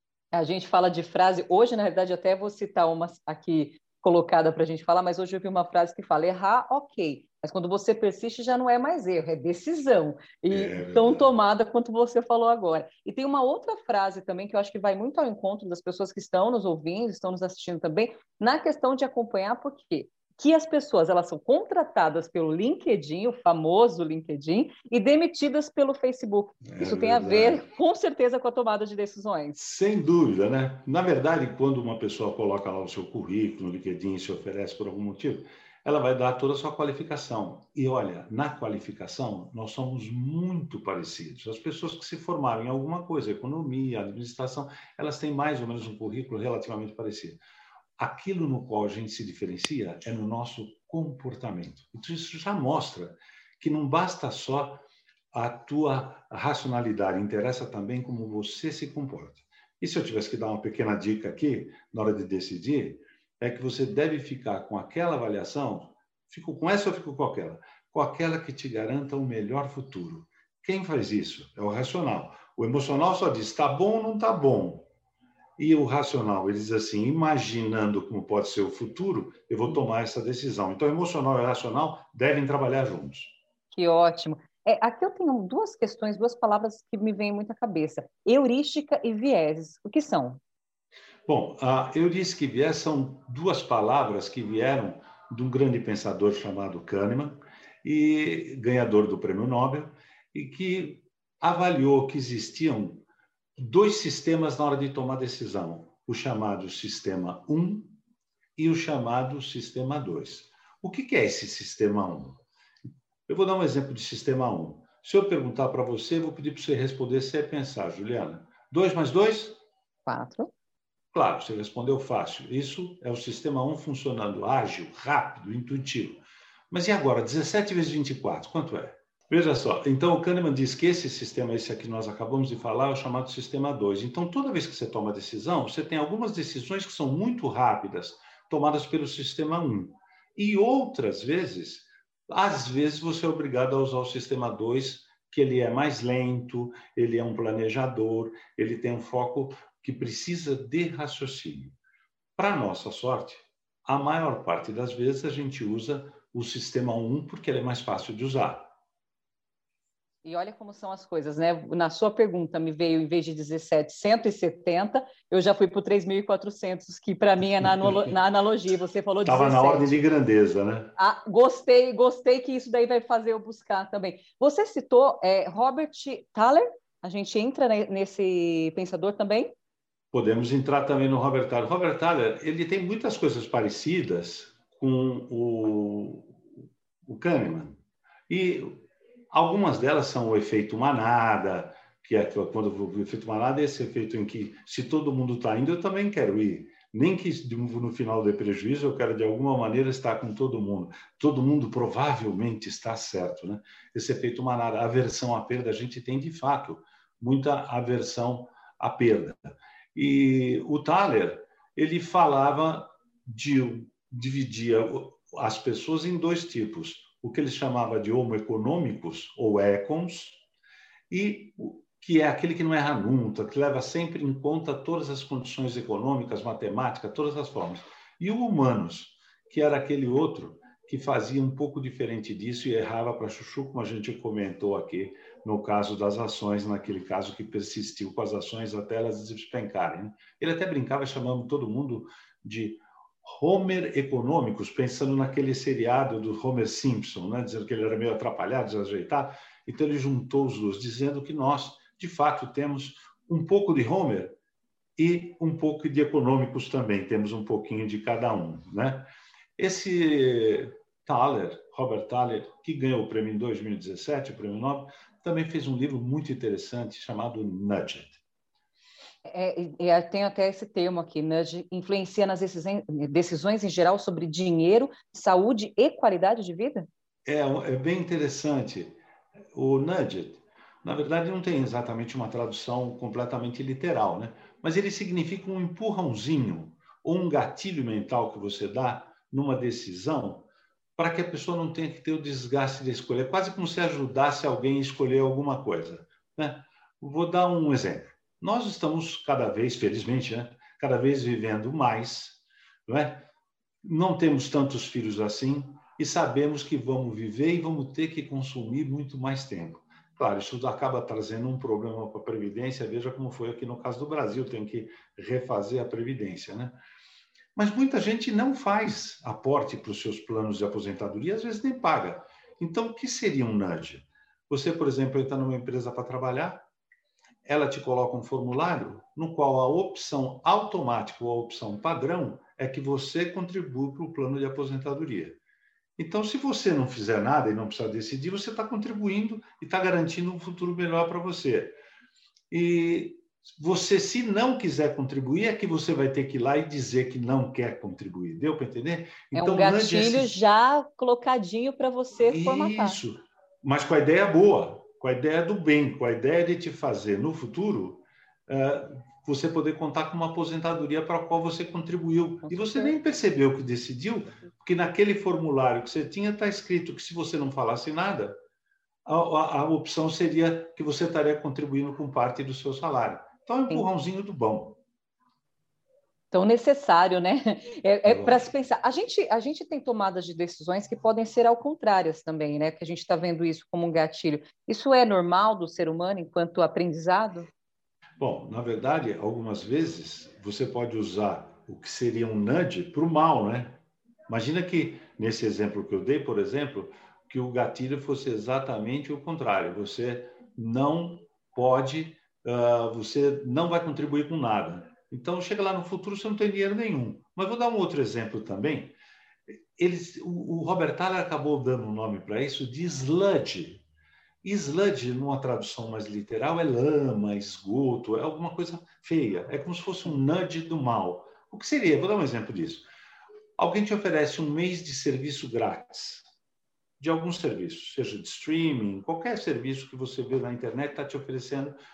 A gente fala de frase, hoje, na realidade, até vou citar uma aqui colocada para a gente falar, mas hoje eu vi uma frase que fala: errar, ok, mas quando você persiste, já não é mais erro, é decisão. E é tão tomada quanto você falou agora. E tem uma outra frase também que eu acho que vai muito ao encontro das pessoas que estão nos ouvindo, estão nos assistindo também, na questão de acompanhar, por quê? Que as pessoas elas são contratadas pelo LinkedIn, o famoso LinkedIn, e demitidas pelo Facebook. É Isso tem a ver, com certeza, com a tomada de decisões. Sem dúvida, né? Na verdade, quando uma pessoa coloca lá o seu currículo no LinkedIn e se oferece por algum motivo, ela vai dar toda a sua qualificação. E olha, na qualificação, nós somos muito parecidos. As pessoas que se formaram em alguma coisa, economia, administração, elas têm mais ou menos um currículo relativamente parecido. Aquilo no qual a gente se diferencia é no nosso comportamento. Então, isso já mostra que não basta só a tua racionalidade, interessa também como você se comporta. E se eu tivesse que dar uma pequena dica aqui, na hora de decidir, é que você deve ficar com aquela avaliação, fico com essa ou fico com aquela? Com aquela que te garanta um melhor futuro. Quem faz isso? É o racional. O emocional só diz está bom ou não está bom. E o racional, ele diz assim, imaginando como pode ser o futuro, eu vou tomar essa decisão. Então, emocional e racional devem trabalhar juntos. Que ótimo. É, aqui eu tenho duas questões, duas palavras que me vêm muito à cabeça: heurística e vieses. O que são? Bom, eu disse que viés são duas palavras que vieram de um grande pensador chamado Kahneman, e ganhador do Prêmio Nobel, e que avaliou que existiam dois sistemas na hora de tomar decisão, o chamado sistema 1 um e o chamado sistema 2. O que é esse sistema 1? Eu vou dar um exemplo de sistema 1. Se eu perguntar para você, vou pedir para você responder sem pensar, Juliana. 2 mais 2? 4. Claro, você respondeu fácil. Isso é o sistema 1 funcionando ágil, rápido, intuitivo. Mas e agora, 17 vezes 24, quanto é? Veja só, então o Kahneman diz que esse sistema, esse aqui que nós acabamos de falar, é o chamado sistema 2. Então, toda vez que você toma decisão, você tem algumas decisões que são muito rápidas, tomadas pelo sistema 1. E outras vezes, às vezes você é obrigado a usar o sistema 2, que ele é mais lento, ele é um planejador, ele tem um foco que precisa de raciocínio. Para nossa sorte, a maior parte das vezes a gente usa o sistema 1 porque ele é mais fácil de usar. E olha como são as coisas, né? Na sua pergunta me veio, em vez de 17, 170, eu já fui para o 3.400, que para mim é na, na, analogia. Você falou Estava na ordem de grandeza, né? Ah, gostei, gostei que isso daí vai fazer eu buscar também. Você citou é, Robert Thaler, a gente entra nesse pensador também? Podemos entrar também no Robert Thaler. Robert Thaler, ele tem muitas coisas parecidas com o, o Kahneman. E Algumas delas são o efeito manada, que é quando o efeito manada é esse efeito em que se todo mundo está indo, eu também quero ir. Nem que no final dê prejuízo, eu quero de alguma maneira estar com todo mundo. Todo mundo provavelmente está certo, né? Esse efeito manada, aversão à perda, a gente tem de fato muita aversão à perda. E o Thaler, ele falava de dividia as pessoas em dois tipos o que ele chamava de homo econômicos, ou econs, e que é aquele que não erra nunca, que leva sempre em conta todas as condições econômicas, matemáticas, todas as formas. E o humanos, que era aquele outro que fazia um pouco diferente disso e errava para chuchu, como a gente comentou aqui no caso das ações, naquele caso que persistiu com as ações até elas despencarem. Né? Ele até brincava chamando todo mundo de Homer econômicos, pensando naquele seriado do Homer Simpson, né? dizendo que ele era meio atrapalhado, desajeitado. Então ele juntou os dois, dizendo que nós, de fato, temos um pouco de Homer e um pouco de econômicos também, temos um pouquinho de cada um. Né? Esse Thaler, Robert Thaler, que ganhou o prêmio em 2017, o prêmio Nobel, também fez um livro muito interessante chamado Nudged. É, é, tem até esse termo aqui, nudge, influencia nas decisões, decisões em geral sobre dinheiro, saúde e qualidade de vida? É, é bem interessante. O nudge, na verdade, não tem exatamente uma tradução completamente literal, né? mas ele significa um empurrãozinho ou um gatilho mental que você dá numa decisão para que a pessoa não tenha que ter o desgaste de escolher. É quase como se ajudasse alguém a escolher alguma coisa. Né? Vou dar um exemplo. Nós estamos cada vez, felizmente, né, cada vez vivendo mais, não é? Não temos tantos filhos assim e sabemos que vamos viver e vamos ter que consumir muito mais tempo. Claro, isso acaba trazendo um problema para a Previdência. Veja como foi aqui no caso do Brasil, tem que refazer a Previdência, né? Mas muita gente não faz aporte para os seus planos de aposentadoria, às vezes nem paga. Então, o que seria um nudge? Você, por exemplo, entra numa empresa para trabalhar, ela te coloca um formulário no qual a opção automática ou a opção padrão é que você contribui para o plano de aposentadoria. Então, se você não fizer nada e não precisar decidir, você está contribuindo e está garantindo um futuro melhor para você. E você, se não quiser contribuir, é que você vai ter que ir lá e dizer que não quer contribuir. Deu para entender? Então, é um então, gatilho já colocadinho para você formatar. Isso, mas com a ideia boa com a ideia do bem, com a ideia de te fazer no futuro é, você poder contar com uma aposentadoria para a qual você contribuiu. E você nem percebeu que decidiu, porque naquele formulário que você tinha está escrito que se você não falasse nada, a, a, a, opção seria que você estaria contribuindo com parte do seu salário. Então, é um empurrãozinho do bom tão necessário, né? É, é para se pensar. A gente, a gente tem tomadas de decisões que podem ser ao contrárias também, né? Que a gente está vendo isso como um gatilho. Isso é normal do ser humano enquanto aprendizado? Bom, na verdade, algumas vezes você pode usar o que seria um nudge para o mal, né? Imagina que nesse exemplo que eu dei, por exemplo, que o gatilho fosse exatamente o contrário. Você não pode, uh, você não vai contribuir com nada Então, chega lá no futuro, você não tem dinheiro nenhum. Mas vou dar um outro exemplo também. Eles, o, o Robert Thaler acabou dando um nome para isso de sludge. Sludge, numa tradução mais literal, é lama, esgoto, é alguma coisa feia. É como se fosse um nudge do mal. O que seria? Vou dar um exemplo disso. Alguém te oferece um mês de serviço grátis de algum serviço, seja de streaming, qualquer serviço que você vê na internet está te oferecendo